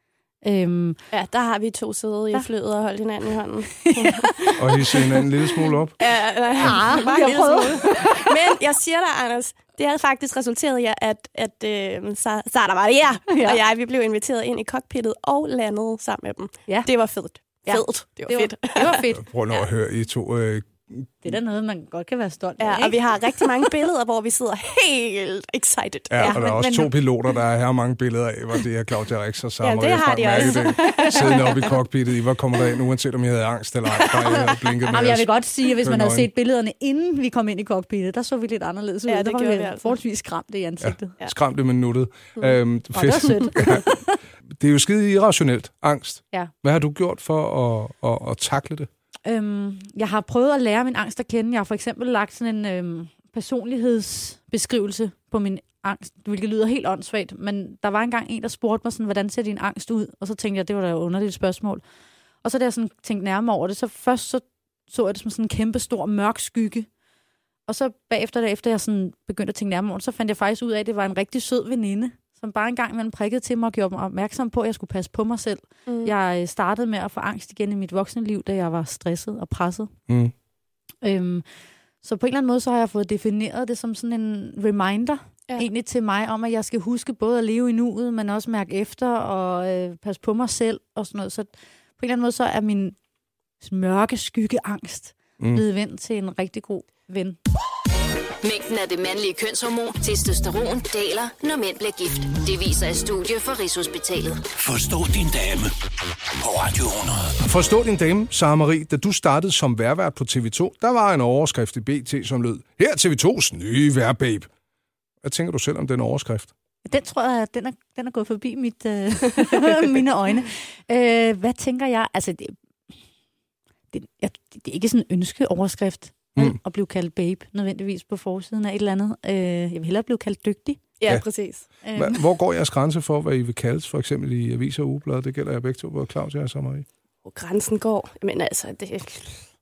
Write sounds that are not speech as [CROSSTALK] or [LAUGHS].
Øhm, Ja, der har vi to sæder i Ja. flyet og holdt hinanden i hånden. Og hisse hinanden en lille smule op. Ja, nej, Ah, bare [LAUGHS] jeg en lille prøvede. smule. Men jeg siger dig, Anders, det havde faktisk resulteret i, at, at øh, Sa- Sara Maria ja. Ja. og jeg, vi blev inviteret ind i cockpittet og landede sammen med dem. Ja. Det var fedt. Ja. Fedt. Det var [LAUGHS] det, var, fedt. det var fedt. Prøv nu at høre, I to øh, Det er da noget, man godt kan være stolt af. Ja, og ikke? vi har rigtig mange billeder, hvor vi sidder helt excited. Ja, ja, og der er men- også men- to piloter, der er her mange billeder af, hvor det er Claudia Rix og Samuel. Ja, det har de Siddende oppe i cockpittet, I var kommet derind, uanset om I havde angst eller ej, bare I [LAUGHS] havde blinket med Jamen, jeg jeres- vil godt sige, at hvis med man havde nøglen. set billederne, inden vi kom ind i cockpittet, der så vi lidt anderledes ud. Ja, Der det var gjorde vi vi altså. forholdsvis skræmt i ansigtet. Ja. Skræmte, men nuttet. Mm. Øhm, Og det var sødt. [LAUGHS] det er jo skide irrationelt, angst. Ja. Hvad har du gjort for at, at, at takle det? Øhm, jeg har prøvet at lære min angst at kende. Jeg har for eksempel lagt sådan en øhm, personlighedsbeskrivelse på min angst, hvilket lyder helt åndssvagt, men der var engang en, der spurgte mig sådan, hvordan ser din angst ud? Og så tænkte jeg, det var da et underligt spørgsmål. Og så da jeg sådan tænkte nærmere over det, så først så, så jeg det som sådan en kæmpe stor mørk skygge. Og så bagefter, derefter jeg sådan begyndte at tænke nærmere over det, så fandt jeg faktisk ud af, at det var en rigtig sød veninde, som bare en gang imellem prikkede til mig og gjorde mig opmærksom på, at jeg skulle passe på mig selv. Mm. Jeg øh, startede med at få angst igen i mit voksne liv, da jeg var stresset og presset. Mm. Øhm, så på en eller anden måde, så har jeg fået defineret det som sådan en reminder, Ja. ja. egentlig til mig, om at jeg skal huske både at leve i nuet, men også mærke efter og øh, passe på mig selv og sådan noget. Så på en eller anden måde, så er min mørke skyggeangst Mm. mm. blevet vendt til en rigtig god ven. Mængden af det mandlige kønshormon testosteron daler, når mænd bliver gift. Det viser et studie fra Rigshospitalet. Forstå din dame på Radio 100. Forstå din dame, Sara Marie, da du startede som værvært på TV2, der var en overskrift i BT, som lød, her er TV2's nye værbabe. Hvad tænker du selv om den overskrift? Den tror jeg, den er, den er gået forbi mit, øh, [LAUGHS] mine øjne. Øh, hvad tænker jeg? Altså, det, det, jeg, det er ikke sådan en ønskeoverskrift Mm. mm. at blive kaldt babe, nødvendigvis på forsiden af et eller andet. Øh, jeg vil hellere blive kaldt dygtig. Ja, Ja. præcis. Øh, Hva- Hvor går jeres grænse for, hvad I vil kaldes, for eksempel i aviser og ugeblade? Det gælder jeg begge to, både Claus og Sara Marie. Hvor grænsen går. Men altså, det,